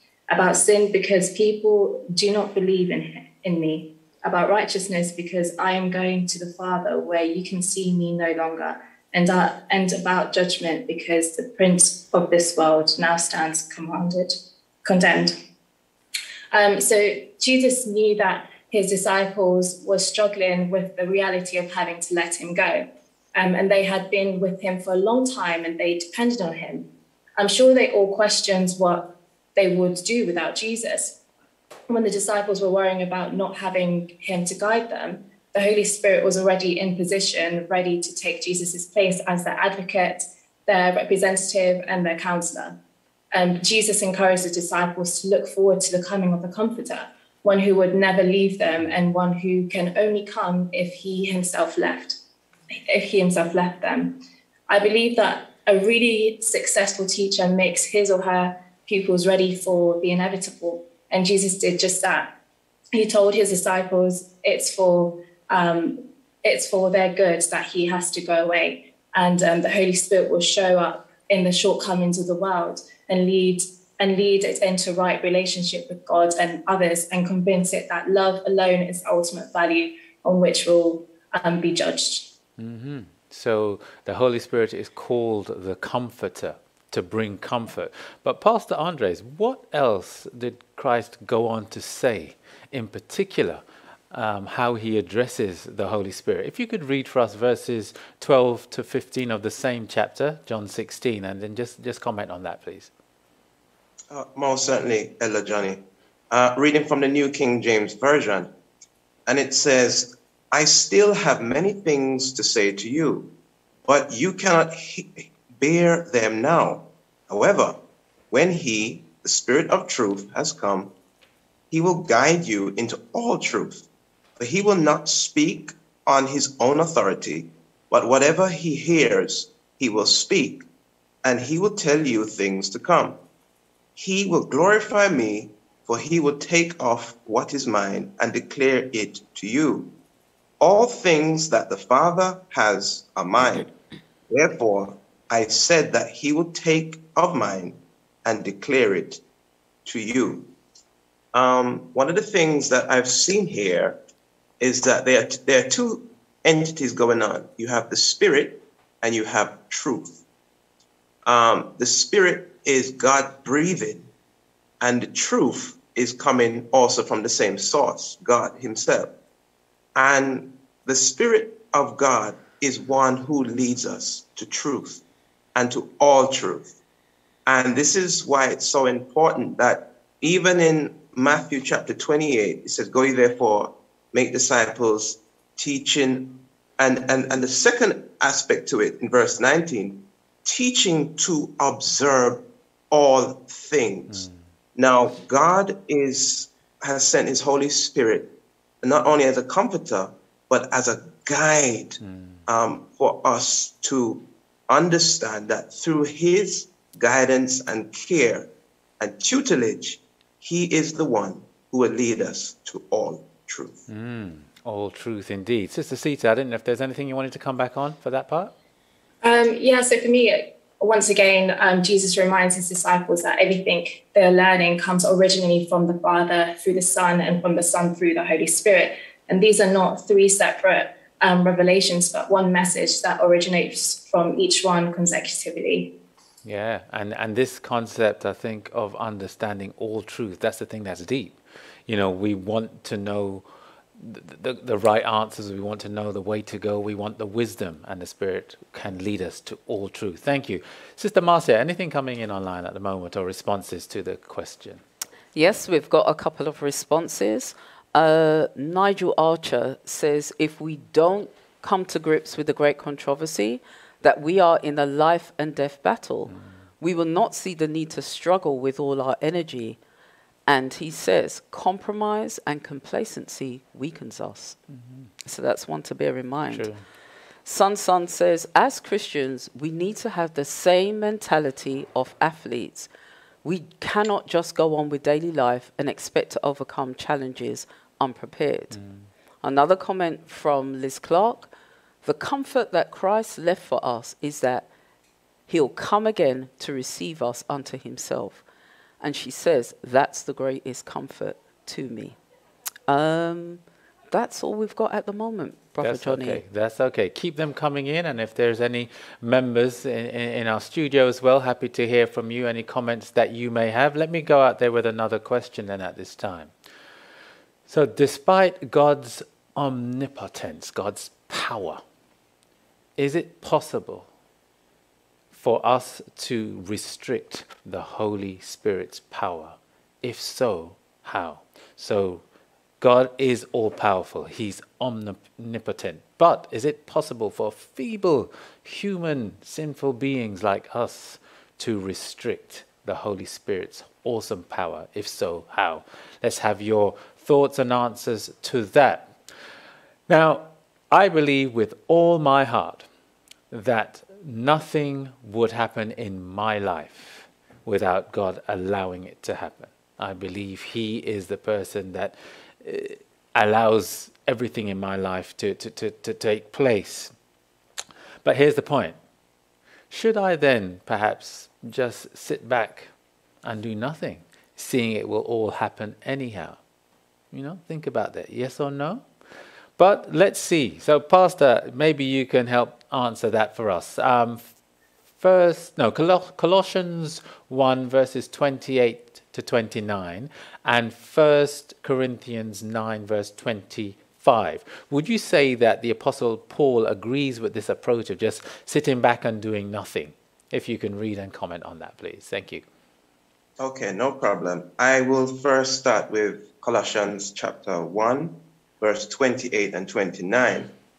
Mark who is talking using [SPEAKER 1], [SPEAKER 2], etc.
[SPEAKER 1] About sin because people do not believe in, in me, about righteousness because I am going to the Father where you can see me no longer, and, uh, and about judgment because the prince of this world now stands commanded, condemned. Um, so Jesus knew that his disciples were struggling with the reality of having to let him go. Um, and they had been with him for a long time and they depended on him. I'm sure they all questioned what they would do without Jesus when the disciples were worrying about not having him to guide them, the Holy Spirit was already in position, ready to take Jesus' place as their advocate, their representative, and their counselor. And Jesus encouraged the disciples to look forward to the coming of the Comforter, one who would never leave them and one who can only come if he himself left, if he himself left them. I believe that a really successful teacher makes his or her pupils ready for the inevitable and Jesus did just that. He told his disciples it's for um, it's for their good that he has to go away, and um, the Holy Spirit will show up in the shortcomings of the world and lead and lead it into right relationship with God and others, and convince it that love alone is the ultimate value on which we'll um, be judged.
[SPEAKER 2] Mm-hmm. So the Holy Spirit is called the Comforter to bring comfort. But Pastor Andres, what else did Christ go on to say in particular? Um, how he addresses the Holy Spirit. If you could read for us verses 12 to 15 of the same chapter, John 16, and then just, just comment on that, please.
[SPEAKER 3] Uh, most certainly, Elder Johnny. Uh, reading from the New King James Version, and it says, I still have many things to say to you, but you cannot he- bear them now. However, when he, the Spirit of truth, has come, he will guide you into all truth. For he will not speak on his own authority, but whatever he hears, he will speak, and he will tell you things to come. He will glorify me, for he will take off what is mine and declare it to you. All things that the Father has are mine. Therefore, I said that he would take of mine and declare it to you. Um, one of the things that I've seen here is that there are, there are two entities going on. You have the spirit and you have truth. Um, the spirit is God breathing, and the truth is coming also from the same source, God Himself. And the spirit of God is one who leads us to truth and to all truth. And this is why it's so important that even in Matthew chapter 28, it says, Go ye therefore, make disciples, teaching. And, and, and the second aspect to it in verse 19, teaching to observe all things. Mm. Now, God is has sent his Holy Spirit not only as a comforter, but as a guide mm. um, for us to understand that through his guidance and care and tutelage, he is the one who will lead us to all truth.
[SPEAKER 2] Mm, all truth indeed. Sister Sita, I didn't know if there's anything you wanted to come back on for that part.
[SPEAKER 1] Um, yeah, so for me, once again, um, Jesus reminds his disciples that everything they're learning comes originally from the Father through the Son and from the Son through the Holy Spirit. And these are not three separate um, revelations, but one message that originates from each one consecutively.
[SPEAKER 2] Yeah, and, and this concept, I think, of understanding all truth, that's the thing that's deep. You know, we want to know the, the, the right answers, we want to know the way to go, we want the wisdom, and the Spirit can lead us to all truth. Thank you. Sister Marcia, anything coming in online at the moment or responses to the question?
[SPEAKER 4] Yes, we've got a couple of responses. Uh, Nigel Archer says if we don't come to grips with the great controversy, that we are in a life and death battle. Mm. We will not see the need to struggle with all our energy. And he says, compromise and complacency weakens us. Mm-hmm. So that's one to bear in mind. True. Sun Sun says, as Christians, we need to have the same mentality of athletes. We cannot just go on with daily life and expect to overcome challenges unprepared. Mm. Another comment from Liz Clark the comfort that Christ left for us is that he'll come again to receive us unto himself. And she says, That's the greatest comfort to me. Um, that's all we've got at the moment, Brother
[SPEAKER 2] that's
[SPEAKER 4] Johnny.
[SPEAKER 2] Okay. That's okay. Keep them coming in, and if there's any members in, in, in, our studio as well, happy to hear from you. Any comments that you may have. Let me go out there with another question then at this time. So, despite God's omnipotence, God's power, is it possible for us to restrict the Holy Spirit's power? If so, how? So, God is all powerful, He's omnipotent. But is it possible for feeble, human, sinful beings like us to restrict the Holy Spirit's awesome power? If so, how? Let's have your thoughts and answers to that. Now, I believe with all my heart that nothing would happen in my life without God allowing it to happen. I believe He is the person that uh, allows everything in my life to, to, to, to take place. But here's the point should I then perhaps just sit back and do nothing, seeing it will all happen anyhow? You know, think about that. Yes or no? But let's see. So, Pastor, maybe you can help answer that for us. Um, first, no, Colossians 1, verses 28 to 29, and First Corinthians 9, verse 25. Would you say that the Apostle Paul agrees with this approach of just sitting back and doing nothing? If you can read and comment on that, please. Thank you.
[SPEAKER 3] Okay, no problem. I will first start with Colossians chapter 1 verse 28 and 29.